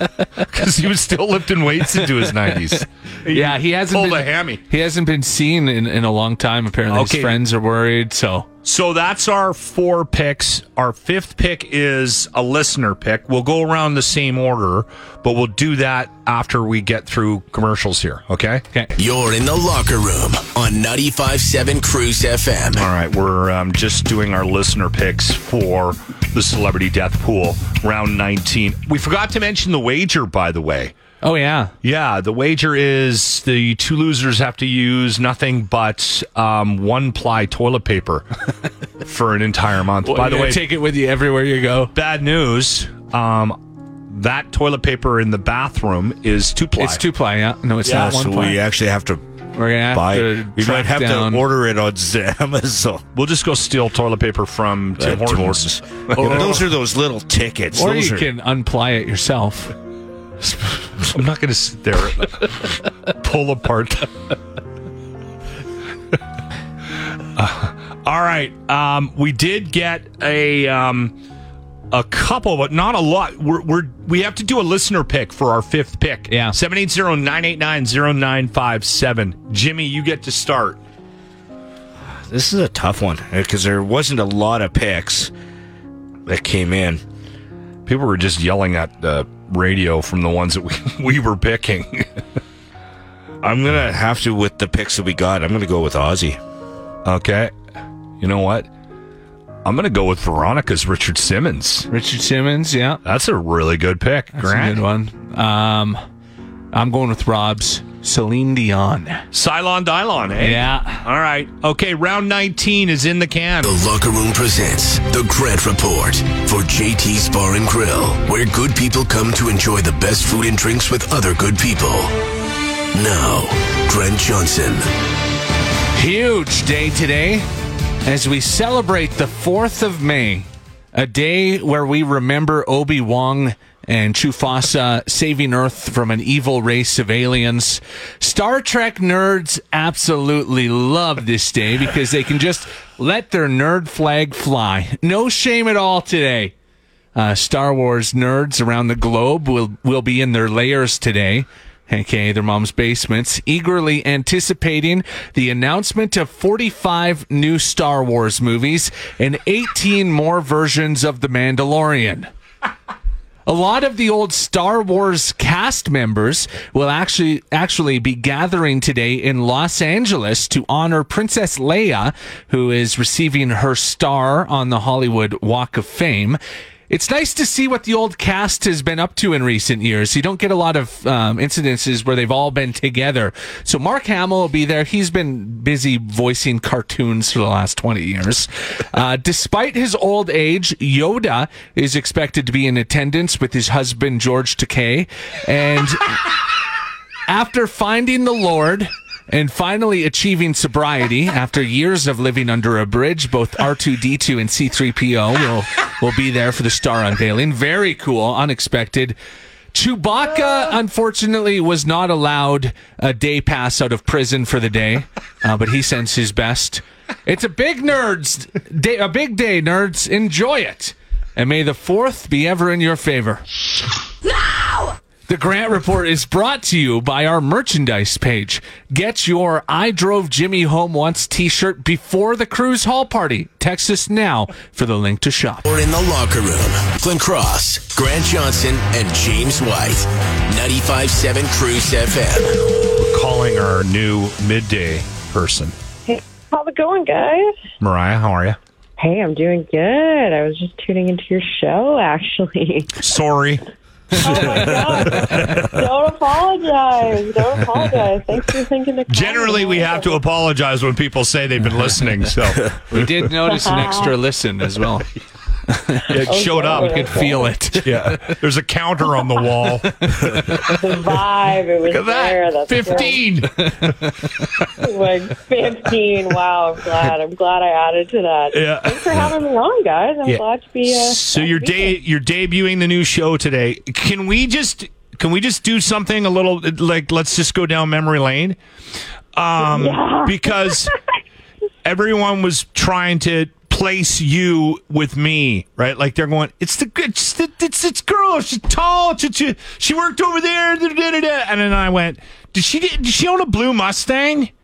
because he was still lifting weights into his 90s. Yeah, he hasn't pulled been, a hammy. He hasn't been seen in, in a long time. Apparently, Okay. his friends are worried. So So that's our four picks. Our fifth pick is a listener pick. We'll go around the same order, but we'll do that after we get through commercials here. Okay. Okay. You're in the locker room on 95.7 Cruise FM. All right, we're um, just doing our listener picks for the celebrity death pool round 19. We forgot to mention the wager, by the way. Oh yeah. Yeah, the wager is the two losers have to use nothing but um, one ply toilet paper for an entire month. by the You way, take it with you everywhere you go. bad news. Um, that toilet paper in the bathroom is two ply. It's two ply. Yeah. No, it's Yeah, not one so ply. we actually have to We're gonna have buy. to. We track might have down- to order it on Z- Amazon. we'll just go steal toilet paper from Tim Uh, Tim Hortons. Hortons. Oh, those are those little tickets. Or those you are, can unply it yourself. I'm not going to sit there and pull apart. Uh, all right, um, we did get a um, a couple, but not a lot. We're, we're we have to do a listener pick for our fifth pick. Yeah. 780-989-0957. Jimmy, you get to start. This is a tough one because there wasn't a lot of picks that came in. People were just yelling at the radio from the ones that we, we were picking. I'm Mm. gonna have to with the picks that we got. I'm gonna go with Ozzy. okay, you know what? I'm going to go with Veronica's Richard Simmons. Richard Simmons. Yeah. That's a really good pick, That's a Grant. good one. Um, I'm going with Rob's Celine Dion. Cylon Dylon, eh? Yeah. All right. Okay, round 19 is in the can. The Locker Room presents The Grant Report for JT's Bar and Grill, where good people come to enjoy the best food and drinks with other good people. Now, Grant Johnson. Huge day today as we celebrate the 4th of May, a day where we remember Obi Wan and Chufasa saving Earth from an evil race of aliens. Star Trek nerds absolutely love this day because they can just let their nerd flag fly. No shame at all today. Uh, Star Wars nerds around the globe will will be in their lairs today, aka their mom's basements, eagerly anticipating the announcement of 45 new Star Wars movies and 18 more versions of The Mandalorian. A lot of the old Star Wars cast members will actually actually be gathering today in Los Angeles to honor Princess Leia, who is receiving her star on the Hollywood Walk of Fame. It's nice to see what the old cast has been up to in recent years. You don't get a lot of um, incidences where they've all been together. So Mark Hamill will be there. He's been busy voicing cartoons for the last 20 years. Uh, despite his old age, Yoda is expected to be in attendance with his husband, George Takei. And after finding the Lord and finally achieving sobriety after years of living under a bridge, both R2D2 and C3PO will will be there for the star unveiling. Very cool, unexpected. Chewbacca, unfortunately, was not allowed a day pass out of prison for the day, uh, but he sends his best. It's a big nerds day, a big day, nerds. Enjoy it, and may the fourth be ever in your favor. The Grant Report is brought to you by our merchandise page. Get your I Drove Jimmy Home Once t shirt before the cruise hall party. Text us now for the link to shop. We're in the locker room. Clint Cross, Grant Johnson, and James White. 95.7 Cruise FM. We're calling our new midday person. How's it going, guys? Mariah, how are you? Hey, I'm doing good. I was just tuning into your show, actually. Sorry. Oh my god! Don't apologize. Don't apologize. Thanks for thinking to. call Generally, me. we have to apologize when people say they've been listening, so We did notice an extra listen as well. it showed up. Could feel it. Yeah. There's a counter on the wall. The vibe. It was Look at there. that. That's 15. Right. Like fifteen. Wow. I'm glad. I'm glad I added to that. Yeah. Thanks for having me on, guys. I'm Yeah. glad to be. Uh, So glad you're to be de- here. you're debuting the new show today. Can we just can we just do something a little like let's just go down memory lane? Um because everyone was trying to place you with me, right? Like they're going, it's the good, it's the, it's this girl, she's tall, she, she, she worked over there, da, da, da, da." and then I went, did she get- did she own a blue Mustang?